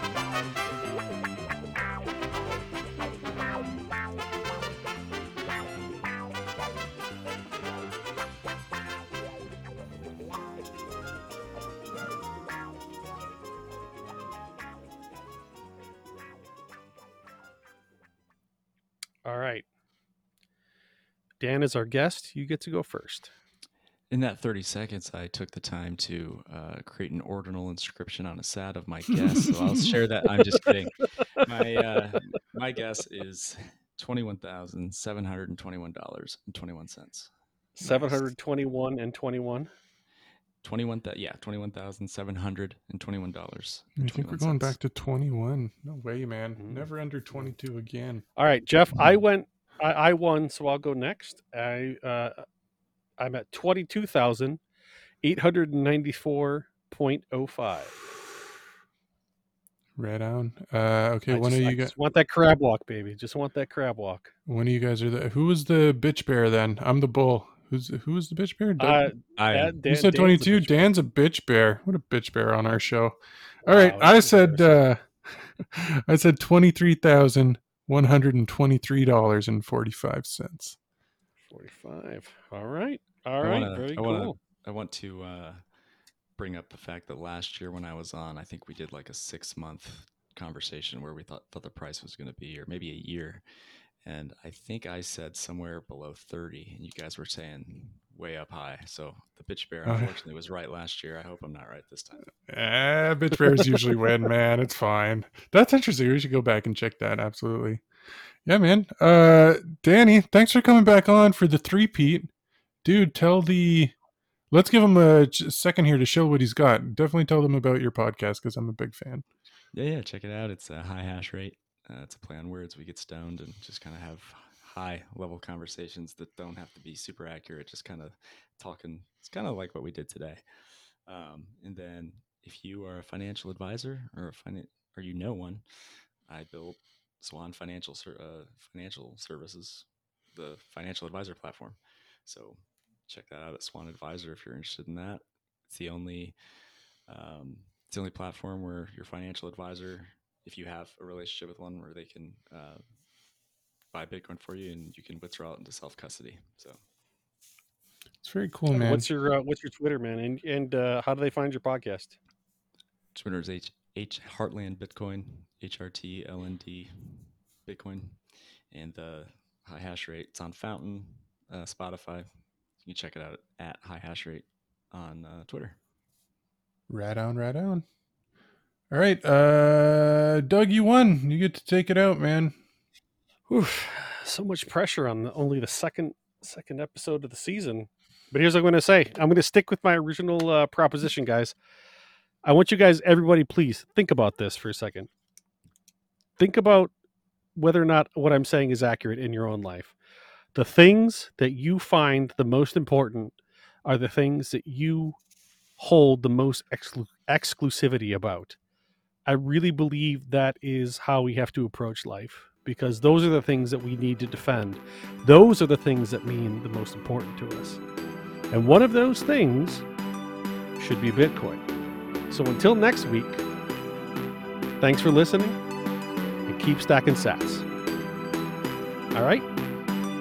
All right. Dan is our guest. You get to go first. In that 30 seconds, I took the time to uh, create an ordinal inscription on a sat of my guess. so I'll share that. I'm just kidding. My uh, my guess is twenty-one thousand seven hundred and twenty-one dollars and twenty-one cents. 721 and 21. Twenty-one that yeah, twenty-one thousand seven hundred and twenty-one dollars. I think we're going back to 21. No way, man. Mm. Never under 22 again. All right, Jeff. I went. I, I won, so I'll go next. I uh, I'm at twenty two thousand eight hundred ninety four point oh five. Right on. Uh, okay, I one just, of I you guys. just want that crab walk, baby. Just want that crab walk. One of you guys are the. Who was the bitch bear then? I'm the bull. Who's who was the bitch bear? Doug? Uh, I Dan- you said 22. bitch bear. Dan's a bitch bear. What a bitch bear on our show. All right, Wow, I said. uh I said twenty three thousand one hundred and twenty three dollars and forty five cents. Forty five. All right. All right. I wanna- Very I cool. wanna- I want to uh, bring up the fact that last year when I was on, I think we did like a six month conversation where we thought, thought the price was going to be, or maybe a year. And I think I said somewhere below 30, and you guys were saying way up high. So the bitch bear, Oh, unfortunately, was right last year. I hope I'm not right this time. Eh, bitch bears usually win, man. It's fine. That's interesting. We should go back and check that. Absolutely. Yeah, man. Uh, Danny, thanks for coming back on for the three Pete. Dude, tell the. Let's give him a second here to show what he's got. Definitely tell them about your podcast because I'm a big fan. Yeah, yeah, check it out. It's a high hash rate. Uh, a play on words. We get stoned and just kind of have high level conversations that don't have to be super accurate. Just kind of talking. It's kind of like what we did today. Um, and then if you are a financial advisor or a finan- or you know one, I built Swan Financial uh, Financial Services, the financial advisor platform. So check that out at Swan Advisor if you're interested in that. It's the only um, it's the only platform where your financial advisor, if you have a relationship with one, where they can uh, buy Bitcoin for you, and you can withdraw it into self custody. So It's very cool, man. What's your uh, What's your Twitter, man? And and uh, how do they find your podcast? Twitter is H H Heartland Bitcoin H R T L N D Bitcoin, and the high hash rate. It's on Fountain, uh, Spotify. You can check it out at high hash rate on uh, Twitter. Right on, right on. All right, uh, Doug, you won. You get to take it out, man. Oof, so much pressure on the, only the second second episode of the season. But here's what I'm going to say. I'm going to stick with my original uh, proposition, guys. I want you guys, everybody, please think about this for a second. Think about whether or not what I'm saying is accurate in your own life. The things that you find the most important are the things that you hold the most exclu- exclusivity about. I really believe that is how we have to approach life because those are the things that we need to defend. Those are the things that mean the most important to us. And one of those things should be Bitcoin. So until next week, thanks for listening and keep stacking sats. All right?